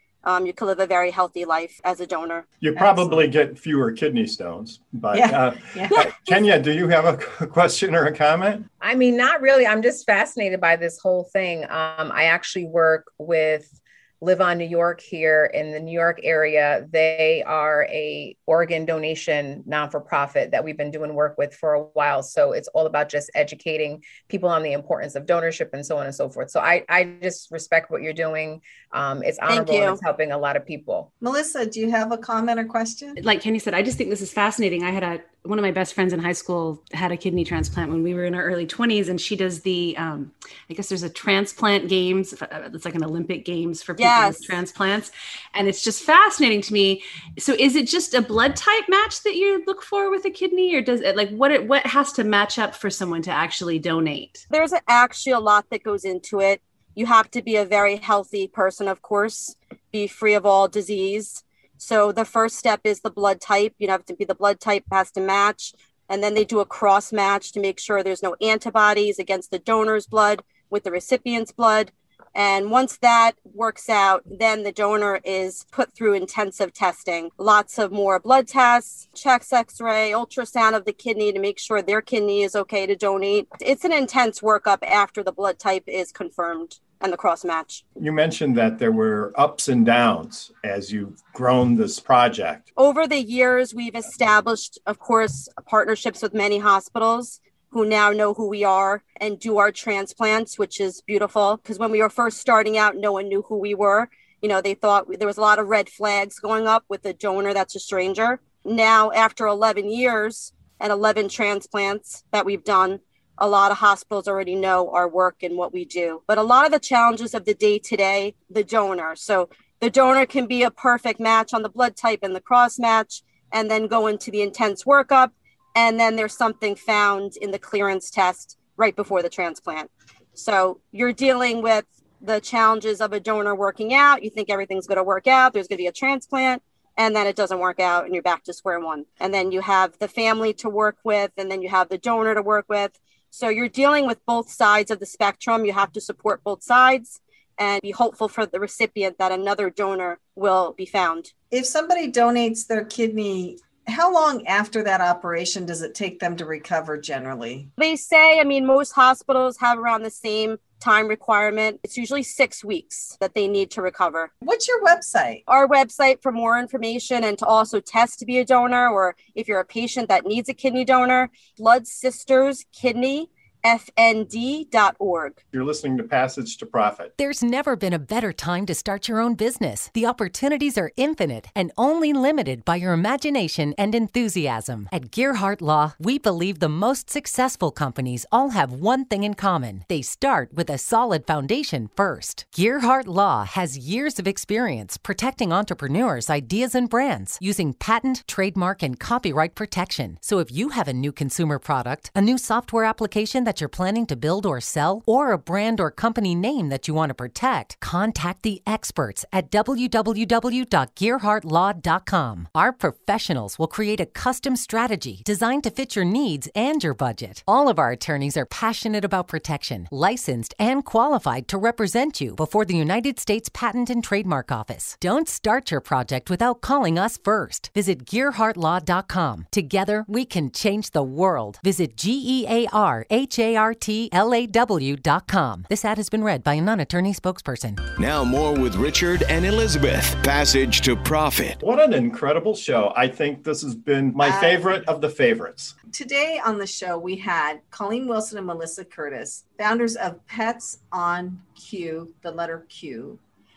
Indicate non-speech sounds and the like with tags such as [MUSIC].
Um, you can live a very healthy life as a donor. You probably get fewer kidney stones. But yeah. Uh, [LAUGHS] yeah. Kenya, do you have a [LAUGHS] question or a comment? I mean, not really. I'm just fascinated by this whole thing. Um, I actually work with live on New York here in the New York area. They are a organ donation non-for-profit that we've been doing work with for a while. So it's all about just educating people on the importance of donorship and so on and so forth. So I, I just respect what you're doing. Um, it's honorable and it's helping a lot of people. Melissa, do you have a comment or question? Like Kenny said, I just think this is fascinating. I had a one of my best friends in high school had a kidney transplant when we were in our early 20s and she does the um, i guess there's a transplant games uh, it's like an olympic games for people yes. with transplants. And it's just fascinating to me. So is it just a blood type match that you look for with a kidney or does it like what it what has to match up for someone to actually donate? There's actually a lot that goes into it. You have to be a very healthy person of course be free of all disease so the first step is the blood type. You have to be the blood type has to match. And then they do a cross match to make sure there's no antibodies against the donor's blood with the recipient's blood. And once that works out, then the donor is put through intensive testing. Lots of more blood tests, checks, x ray, ultrasound of the kidney to make sure their kidney is okay to donate. It's an intense workup after the blood type is confirmed and the cross match. You mentioned that there were ups and downs as you've grown this project. Over the years, we've established, of course, partnerships with many hospitals who now know who we are and do our transplants, which is beautiful. Because when we were first starting out, no one knew who we were. You know, they thought there was a lot of red flags going up with a donor that's a stranger. Now, after 11 years and 11 transplants that we've done, a lot of hospitals already know our work and what we do. But a lot of the challenges of the day today, the donor. So the donor can be a perfect match on the blood type and the cross match, and then go into the intense workup. And then there's something found in the clearance test right before the transplant. So you're dealing with the challenges of a donor working out. You think everything's going to work out, there's going to be a transplant and then it doesn't work out and you're back to square one. And then you have the family to work with, and then you have the donor to work with. So you're dealing with both sides of the spectrum. You have to support both sides and be hopeful for the recipient that another donor will be found. If somebody donates their kidney, how long after that operation does it take them to recover generally? They say, I mean, most hospitals have around the same time requirement. It's usually six weeks that they need to recover. What's your website? Our website for more information and to also test to be a donor, or if you're a patient that needs a kidney donor, Flood Sisters Kidney fnd.org. You're listening to Passage to Profit. There's never been a better time to start your own business. The opportunities are infinite and only limited by your imagination and enthusiasm. At Gearhart Law, we believe the most successful companies all have one thing in common. They start with a solid foundation first. Gearhart Law has years of experience protecting entrepreneurs' ideas and brands using patent, trademark, and copyright protection. So if you have a new consumer product, a new software application that that you're planning to build or sell, or a brand or company name that you want to protect, contact the experts at www.gearhartlaw.com. Our professionals will create a custom strategy designed to fit your needs and your budget. All of our attorneys are passionate about protection, licensed, and qualified to represent you before the United States Patent and Trademark Office. Don't start your project without calling us first. Visit gearhartlaw.com. Together, we can change the world. Visit G E A R H J-R-T-L-A-W.com. This ad has been read by a non-attorney spokesperson. Now more with Richard and Elizabeth. Passage to Profit. What an incredible show. I think this has been my uh, favorite of the favorites. Today on the show, we had Colleen Wilson and Melissa Curtis, founders of Pets on Q, the letter Q.